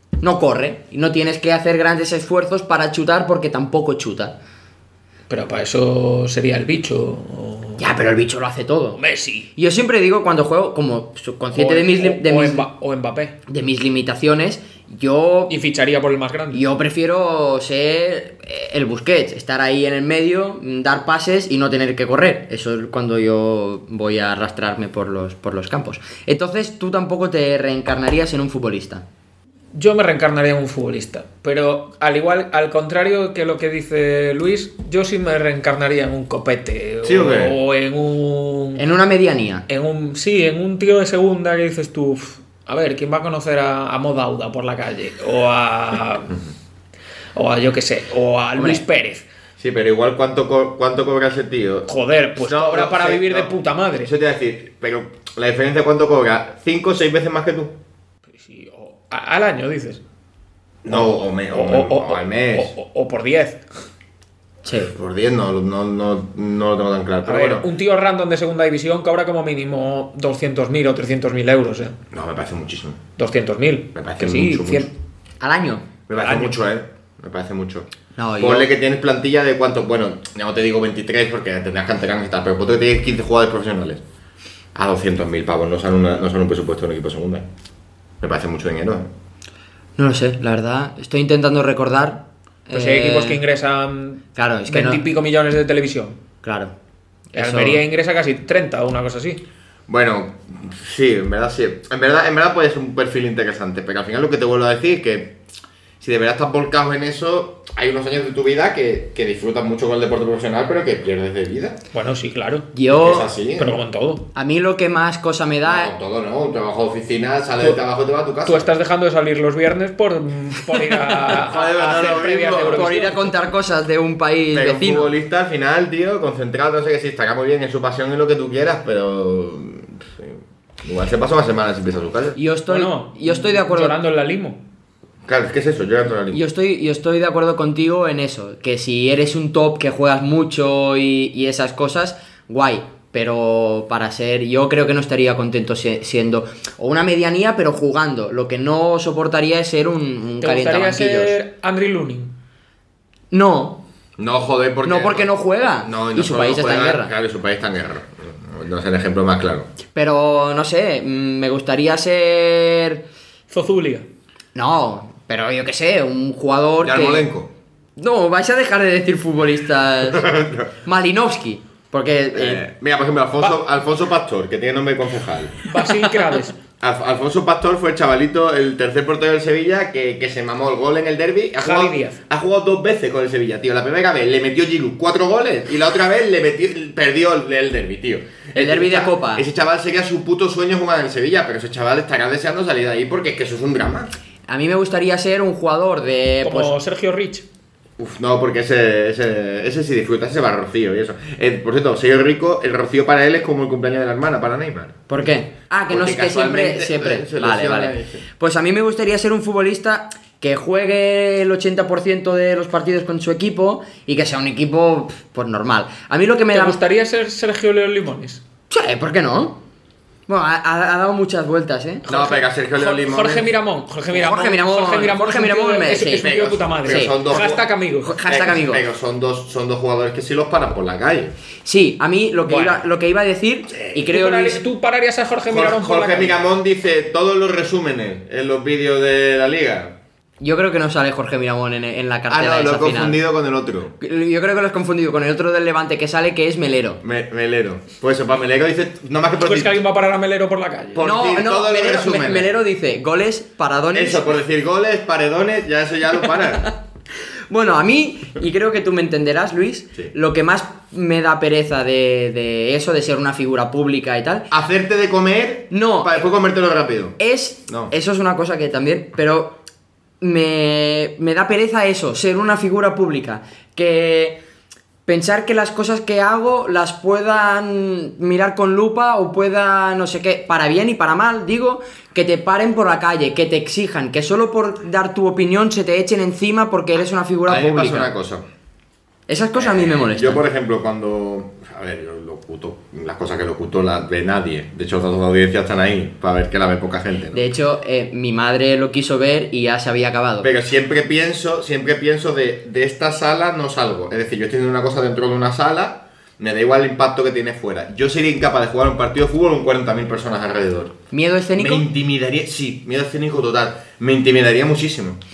No corre. Y no tienes que hacer grandes esfuerzos para chutar porque tampoco chuta. Pero para eso sería el bicho. O... Ya, pero el bicho lo hace todo. o Messi. Yo siempre digo cuando juego, como subconsciente O- de mis, li- de, o- o mis, Mba- o Mbappé. de mis limitaciones, yo, Y ficharía por el más grande. yo prefiero ser eh, el Busquets, estar ahí en el medio, mm, dar pases y no tener que correr. Eso es cuando yo voy a arrastrarme por los, por los campos. Entonces tú tampoco te reencarnarías en un futbolista. Yo me reencarnaría en un futbolista, pero al igual, al contrario que lo que dice Luis, yo sí me reencarnaría en un copete ¿Sí o, o qué? o en un, en... En una medianía. un sí, en un tío de segunda que dices tú, "Uf, a ver, ¿quién va a conocer a, a Modauda por la calle o a o a yo qué sé, o a Luis Pérez? Sí, pero igual cuánto, co- cuánto cobra ese tío. Joder, pues No, ahora no, para sí, vivir de no. puta madre. Eso te iba a decir, pero la diferencia de cuánto cobra, cinco o seis veces más que tú. Sí, o- a- al año dices. No, o, me- o- o al mes. o- o por 10. Sí. Por 10 no, no, no, no lo tengo tan claro. A Pero ver, bueno, un tío random de segunda división cobra como mínimo 200.000 o 300.000 euros, ¿eh? no, me parece muchísimo. 200.000. Me parece que sí, mucho, 100. mucho. Al año. Me parece Año. mucho, ¿eh? Me parece mucho. No, yo- Ponle que tienes plantilla de cuánto. Bueno, ya no te digo 23 porque tendrás canteranos y tal, pero ponte que tienes 15 jugadores profesionales. A 200.000 pavos, no son, una- no son un presupuesto de un equipo de segunda. Me parece mucho dinero, ¿eh? No lo sé, la verdad. Estoy intentando recordar. Pues hay eh, equipos que ingresan claro, es que 20 y no- pico millones de televisión. Claro. El Eso- Almería ingresa casi 30 o una cosa así. Bueno, sí, en verdad sí. En verdad, en verdad puede ser un perfil interesante, pero al final lo que te vuelvo a decir es que si de verdad estás volcado en eso, hay unos años de tu vida que, que disfrutas mucho con el deporte profesional, pero que pierdes de vida. Bueno, sí, claro. Yo. Es así. Pero como en todo. A mí lo que más cosa me da. No, todo, ¿no? Un trabajo de oficina, sales Tú- del trabajo y te vas a tu casa. Tú estás dejando de salir los viernes por, por ir a, a Joder, no, hacer lo previas mismo, de Eurovisión. por ir a contar cosas de un país pero un vecino. futbolista al final, tío, concentrado, no sé qué, sí, estará muy bien en su pasión y lo que tú quieras, pero. sí. Igual se pasa una semana si empieza a su casa. Yo estoy, Bueno, yo estoy de acuerdo. Llorando en la limo. Claro, es que es eso, yo entro en la liga. Yo estoy, yo estoy de acuerdo contigo en eso. Que si eres un top que juegas mucho y, y esas cosas, guay. Pero para ser, yo creo que no estaría contento se- siendo o una medianía, pero jugando. Lo que no soportaría es ser un, un ¿Te gustaría calientabanquillos. ser Andrew Lunin? No, No, joder, porque. no porque no juega. No, y no su solo país está en juega, guerra. Claro, y su país está en guerra. No, no es el ejemplo más claro. Pero no sé, mm, me gustaría ser. Zozulia. No, pero yo qué sé, un jugador. que- Yarmolenko. No, vais a dejar de decir futbolistas. Malinowski. Porque. eh, Eh, mira, por ejemplo, Alfonso, Ah. Alfonso Pastor, que tiene nombre de concejal. Basil Kraves. Alf- Alfonso Pastor fue el chavalito, el tercer portero del Sevilla, que, que se mamó el gol en el derby. Ha Javi jugado, Díaz. ha jugado dos veces con el Sevilla, tío. La primera vez le metió Giroud cuatro goles y la otra vez le metió, perdió el, el derby, tío. El derbi de cha- Copa. Ese chaval sería su puto sueño jugar en el Sevilla, pero ese chaval estará deseando salir de ahí porque es que eso es un drama. a mí me gustaría ser un jugador de. pues, Como Sergio Rich. Uf, no, porque ese, ese, ese sí disfruta, ese va a Rocío y eso. Eh, por cierto, soy rico, el Rocío para él es como el cumpleaños de la hermana, para Neymar. ¿Por qué? Ah, que no Porque sé, que siempre. casualmente, Siempre. eh, se Vale, lesiona vale. ese. Pues a mí me gustaría ser un futbolista que juegue el 80% de los partidos con su equipo y que sea un equipo, pf, pues normal. A mí lo que me ¿Te da. gustaría ser Sergio León Limones? Sí, ¿por qué no? Bueno, ha- ha, ha dado muchas vueltas, ¿eh? no, pega Sergio León Jorge, Limones. Jorge Miramón. Jorge Miramón. Jorge Miramón, Jorge es un tío Miramón de- me- es, sí. es un tío de puta madre. Pero son dos- Hashtag amigo. Jo- Hashtag Pero- amigo. Pero son dos, son dos jugadores que sí los paran por la calle. Sí, a mí lo que, Bueno. iba, lo que iba a decir, y ¿Tú, creo parari- Luis, tú pararías a Jorge Jorge, Miramón por la Jorge calle? Miramón dice todos los resúmenes en los vídeos de la liga. yo creo que no sale Jorge Miramón en, en la Ah, cartera no, lo esa he confundido con el otro. final. Yo creo que lo has confundido con el otro del Levante que sale, que es Melero. Me- Melero. Pues eso, para Melero dice, nada más que ¿Tú crees por que decir, alguien va a parar a Melero por la calle? Por no, decir no, todos los Melero, resúmenes. Me- Melero dice goles, paradones. eso, por decir goles, paredones, ya eso ya lo paran. Bueno, a mí, y creo que tú me entenderás, Luis, Sí. lo que más me da pereza de, de eso, de ser una figura pública y tal, Hacerte de comer No. para después comértelo rápido. es. No. Eso es una cosa que también. Pero me, me da pereza eso, ser una figura pública. Que. Pensar que las cosas que hago las puedan mirar con lupa o pueda no sé qué, para bien y para mal, digo, que te paren por la calle, que te exijan, que solo por dar tu opinión se te echen encima porque eres una figura A mí me pública. pasa una cosa. Eh, Esas cosas a mí me molestan. Yo, por ejemplo, cuando. A ver, yo locuto. Las cosas que locuto las ve nadie. De hecho, las datos de audiencia están ahí para ver que la ve poca gente. ¿no? De hecho, eh, mi madre lo quiso ver y ya se había acabado. Pero siempre pienso, siempre pienso de, de esta sala no salgo. Es decir, yo estoy haciendo una cosa dentro de una sala, me da igual el impacto que tiene fuera. Yo sería incapaz de jugar un partido de fútbol con 40.000 personas alrededor. ¿Miedo escénico? Me intimidaría, sí, miedo escénico total. Me intimidaría muchísimo.